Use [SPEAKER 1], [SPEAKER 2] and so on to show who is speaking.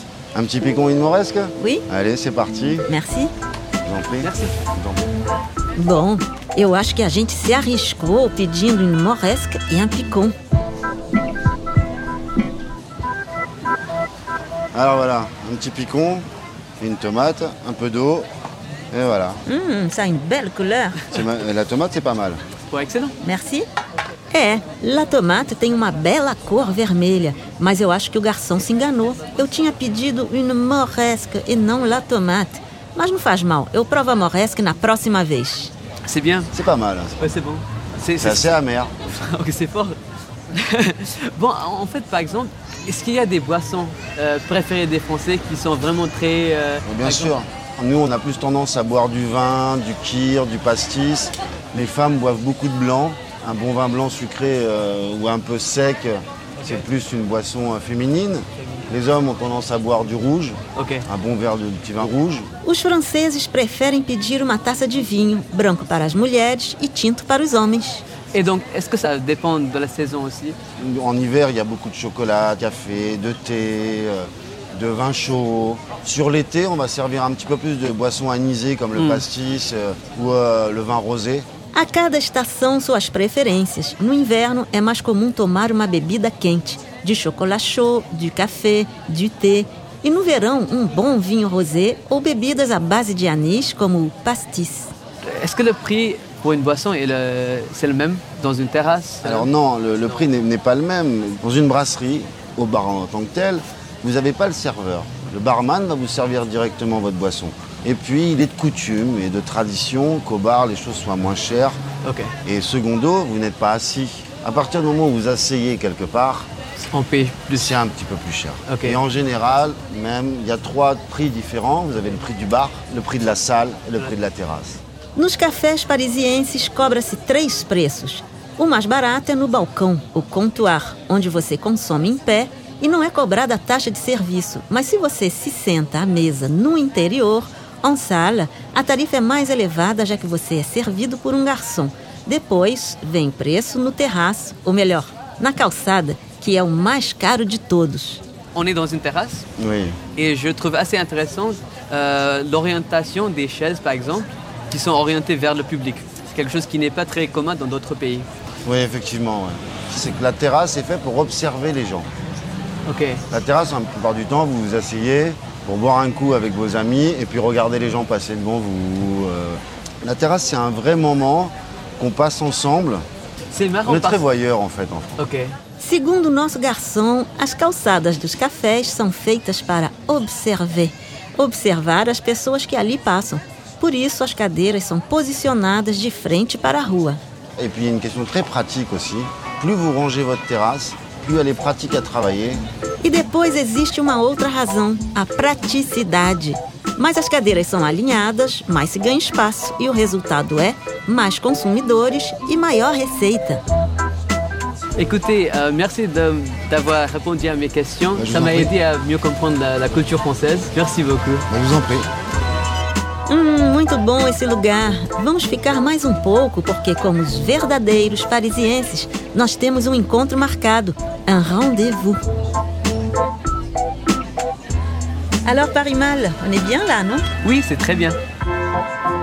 [SPEAKER 1] Un petit picon, une moresque
[SPEAKER 2] Oui.
[SPEAKER 1] Allez, c'est parti.
[SPEAKER 2] Merci.
[SPEAKER 1] Je vous en prie.
[SPEAKER 3] Merci.
[SPEAKER 1] Je vous en prie.
[SPEAKER 2] Bom, eu acho que a gente se arriscou pedindo um moresque e um picon.
[SPEAKER 1] Alors voilà, un petit picon, une tomate, un peu d'eau, et voilà.
[SPEAKER 2] Hum, ça a une belle couleur.
[SPEAKER 1] C'est ma- La tomate, c'est pas mal.
[SPEAKER 3] Ouais, excellent.
[SPEAKER 2] Merci. É, La Tomate tem uma bela cor vermelha, mas eu acho que o garçom se enganou. Eu tinha pedido une moresque e não La Tomate. Mas não faz mal, eu provo a moresque na próxima vez.
[SPEAKER 3] C'est bien.
[SPEAKER 1] C'est pas mal.
[SPEAKER 3] Ouais, c'est bon. C'est
[SPEAKER 1] C'est assez amer.
[SPEAKER 3] ok, c'est fort. bon, en fait, par exemple, est-ce qu'il y a des boissons euh, préférées des Français qui sont vraiment très. euh,
[SPEAKER 1] Mais
[SPEAKER 3] par
[SPEAKER 1] Bien
[SPEAKER 3] exemple-
[SPEAKER 1] sûr. Nous, on a plus tendance à boire du vin, du kir, du pastis. Les femmes boivent beaucoup de blanc. Un bon vin blanc sucré euh, ou un peu sec, c'est plus une boisson euh, féminine. Les hommes ont tendance à boire du rouge,
[SPEAKER 3] Ok.
[SPEAKER 1] un bon verre de petit vin rouge.
[SPEAKER 2] Os franceses preferem pedir uma taça de vinho, branco para as mulheres e tinto para os homens.
[SPEAKER 3] Et donc, est-ce que ça dépend de la saison aussi
[SPEAKER 1] En hiver, il y a beaucoup de chocolat, de café, de thé, euh, de vin chaud. Sur l'été, on va servir un petit peu plus de boissons anisées comme le pastis euh, ou euh, le vin rosé.
[SPEAKER 2] A cada estação, suas preferências. No inverno, é mais comum tomar uma bebida quente, de chocolate chaud, de café, de thé. E no verão, um bom vinho rosé ou bebidas à base de anis, como o pastis.
[SPEAKER 3] Est-ce que le prix pour une boisson est le, c'est le même dans une terrasse
[SPEAKER 1] Alors non, le, le prix n'est- n'est pas le même. Dans une brasserie, au bar en tant que tel, vous n'avez pas le serveur. Le barman va vous servir directement votre boisson. Et puis, il est de coutume et de tradition qu'au bar, les choses soient moins chères.
[SPEAKER 3] Ok.
[SPEAKER 1] Et secondo, vous n'êtes pas assis. À partir du moment où vous asseyez quelque part,
[SPEAKER 3] On paye plus.
[SPEAKER 1] c'est un petit peu plus cher.
[SPEAKER 3] Ok.
[SPEAKER 1] Et en général, même, il y a trois prix différents. Vous avez le prix du bar, le prix de la salle et le prix de la terrasse.
[SPEAKER 2] Nos cafés parisienses, cobra-se três preços. O mais barato é no balcão, o comptoir, onde você consome em pé e não é cobrada a taxa de serviço. Mas se você se senta à mesa no interior, en sala, a tarifa é mais elevada já que você é servido por um garçom. Depois vem o preço no terraço, ou melhor, na calçada, que é o mais caro de todos.
[SPEAKER 3] On est dans une terrasse
[SPEAKER 1] Oui.
[SPEAKER 3] Et je trouve assez intéressant euh, l'orientation des chaises, par exemple, qui sont orientées vers le public. C'est quelque chose qui n'est pas très commun dans d'autres pays.
[SPEAKER 1] Oui, effectivement. ouais. C'est que la terrasse est faite pour observer les gens.
[SPEAKER 3] Ok.
[SPEAKER 1] La terrasse, hein, la plupart du temps, vous vous asseyez pour boire un coup avec vos amis et puis regarder les gens passer devant vous. euh. la La terrasse, c'est un vrai moment qu'on passe ensemble.
[SPEAKER 3] C'est marrant
[SPEAKER 1] On est
[SPEAKER 3] parce-
[SPEAKER 1] très voyeurs en fait en France.
[SPEAKER 3] Ok.
[SPEAKER 2] Segundo o nosso garçom, as calçadas dos cafés são feitas para observer, observar as pessoas que ali passam. Por isso, as cadeiras são posicionadas de frente para a rua.
[SPEAKER 1] Et puis il y a une question très pratique aussi. Plus vous rangez votre terrasse, plus elle est pratique à travailler.
[SPEAKER 2] E depois existe uma outra razão, a praticidade. Mais as cadeiras são alinhadas, mais se ganha espaço e o resultado é mais consumidores e maior receita.
[SPEAKER 3] Écoutez, euh, merci de- d'avoir répondu à mes questions.
[SPEAKER 1] Bah, je
[SPEAKER 3] Ça
[SPEAKER 1] vous en
[SPEAKER 3] m'a
[SPEAKER 1] prie.
[SPEAKER 3] aidé à mieux comprendre la, la culture française. Merci beaucoup.
[SPEAKER 1] Bah, Je vous en prie.
[SPEAKER 2] Hum, muito bom esse lugar. Vamos ficar mais um pouco, porque, como os verdadeiros parisienses, nós temos um encontro marcado un rendez-vous. Alors, Paris Mal, on est bien là, não?
[SPEAKER 3] Oui, c'est très bien.